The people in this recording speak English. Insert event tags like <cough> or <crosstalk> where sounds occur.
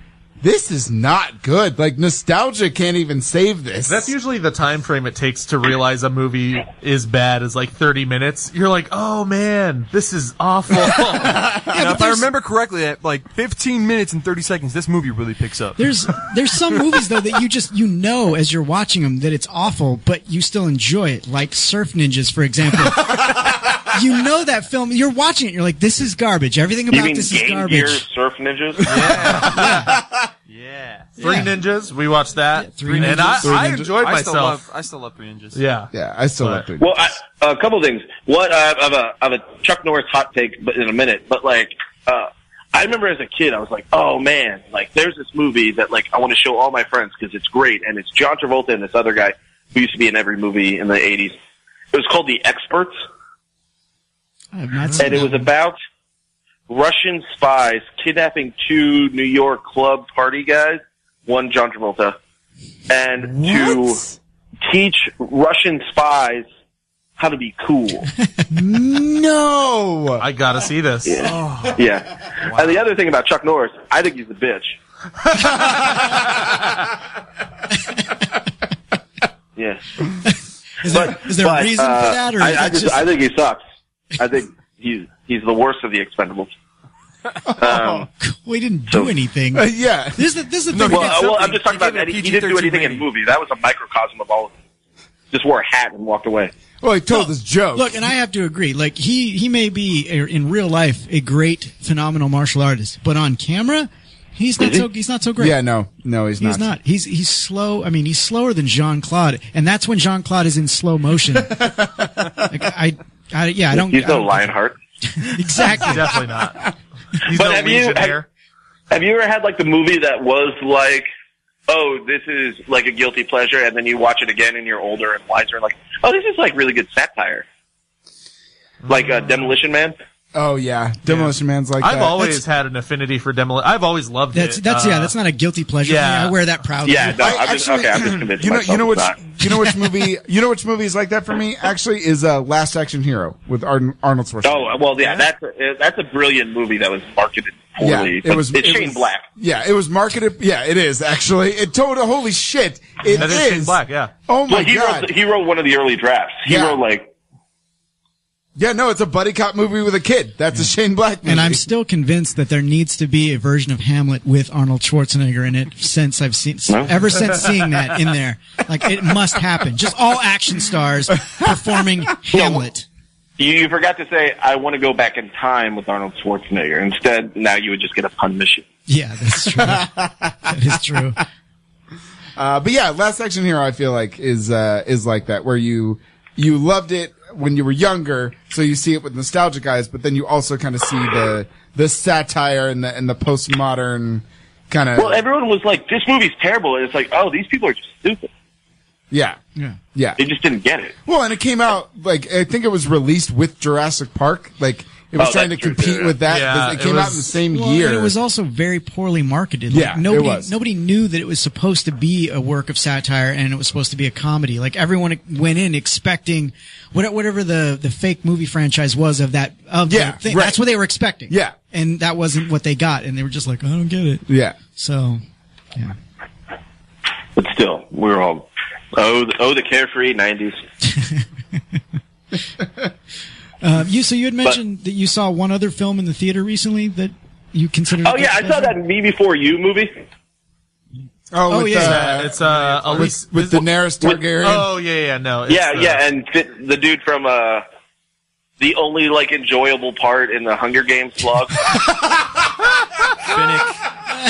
this is not good." Like nostalgia can't even save this. That's usually the time frame it takes to realize a movie is bad is like 30 minutes. You're like, oh man, this is awful. <laughs> Now, if I remember correctly, at like 15 minutes and 30 seconds, this movie really picks <laughs> up. There's there's some movies though that you just you know as you're watching them that it's awful, but you still enjoy it. Like Surf Ninjas, for example. you know that film. You're watching it. You're like, this is garbage. Everything You about mean this is Game garbage. Gear Surf Ninjas? Yeah. <laughs> Three Yeah. Ninjas, we watched that. Three and Ninjas. I, Three I Ninjas. enjoyed I still myself. love- I still love Three Ninjas. Yeah. Yeah, I still like Well, I, a couple things. What uh, I have a I have a Chuck Norris hot take, but in a minute. But like, uh, I remember as a kid, I was like, oh man, like there's this movie that like I want to show all my friends because it's great, and it's John Travolta and this other guy who used to be in every movie in the '80s. It was called The Experts. and it was about Russian spies kidnapping two New York club party guys, one John Travolta, and to teach Russian spies how to be cool. no, I gotta see this. yeah. And the other thing about Chuck Norris, I think he's a bitch. yeah. Is there, is there a But, reason uh, for that, or I, is I that just, just- I think he sucks. I think he's he's the worst of the <laughs> Expendables. Um, <laughs> we didn't do anything? Uh, yeah. This is the, this is the No, Oh, thing. well, uh, well, I'm just talking about any, he didn't do anything in the movie. That was a microcosm of all of them. Just wore a hat and walked away. Well, he told this joke. Look, and I have to agree. Like he he may be a, in real life a great, phenomenal martial artist, but on camera, he's not so he's not so great. Yeah, no, no, he's, He's not. He's he's slow. I mean, he's slower than Jean Claude, and that's when Jean Claude is in slow <laughs> motion. like, I, I, yeah, I don't. He's I no don't- <laughs> Lionheart. Exactly. Definitely <laughs> not. but no have you have, have you ever had like the movie that was like, oh, this is like a guilty pleasure, and then you watch it again and you're older and wiser, and like, oh, this is like really good satire. Like uh, Demolition Man. Oh yeah, Demolition Man's like I've that. always had an affinity for Demolition. I've always loved That's it. that's Uh, yeah. That's not a guilty pleasure. yeah. I mean, I wear that proudly. <laughs> Yeah, no, I- I'm just- actually- okay, I'm just convincing you know, you myself know which, it's not. you <laughs> know which movie, you know which movie is like that for me. Actually, is uh, Last Action Hero with Ar- Arnold Schwarzenegger. Oh well, yeah, that's a, that's a brilliant movie that was marketed poorly. it but was- it's it Shane was- Black. Yeah, it was marketed. Yeah, it is actually. It told holy shit. It That is Shane Black, yeah. Oh my Well, he god. Wrote, he wrote one of the early drafts. He Yeah. wrote like yeah, no, it's a buddy cop movie with a kid. That's a Shane Black movie. And I'm still convinced that there needs to be a version of Hamlet with Arnold Schwarzenegger in it. Since I've seen, No? ever since seeing that in there, like it must happen. Just all action <laughs> stars performing Hamlet. you, you forgot to say I want to go back in time with Arnold Schwarzenegger. Instead, now you would just get a pun mission. Yeah, that's <laughs> true. that is true. Uh, but yeah, Last Action Hero, I feel like is uh, is like that, where you you loved it when you were younger, so you see it with nostalgic eyes, but then you also kind of see the the satire and the and the postmodern kind of. Uh, Well, everyone was like, "This movie's terrible," and it's like, "Oh, these people are just stupid." Yeah. Yeah. Yeah. They just didn't get it. Well, and it came out like I think it was released with Jurassic Park. Like it was Oh, trying to that's true, compete too. with that. Yeah, it it came out in was- the same Well, year. and it was also very poorly <laughs> marketed. Yeah, like, it nobody was. nobody knew that it was supposed to be a work of satire and it was supposed to be a comedy. Like everyone went in expecting what- whatever the, the fake movie franchise was of that of Yeah, the thing. right. That's what they were expecting. Yeah. and that wasn't what they got, and they were just like, I don't get it. Yeah. So But still, we were all oh the, oh the carefree nineties. uh, you so you had mentioned that you saw one other film in the theater recently that you considered. Oh yeah, I saw that Me Before You movie. Oh, with, yeah, it's uh, Elise, with Daenerys Targaryen. oh yeah, yeah, no, it's, yeah, uh, yeah, and fit, the dude from uh, the only like enjoyable part in the Hunger Games <laughs> vlog.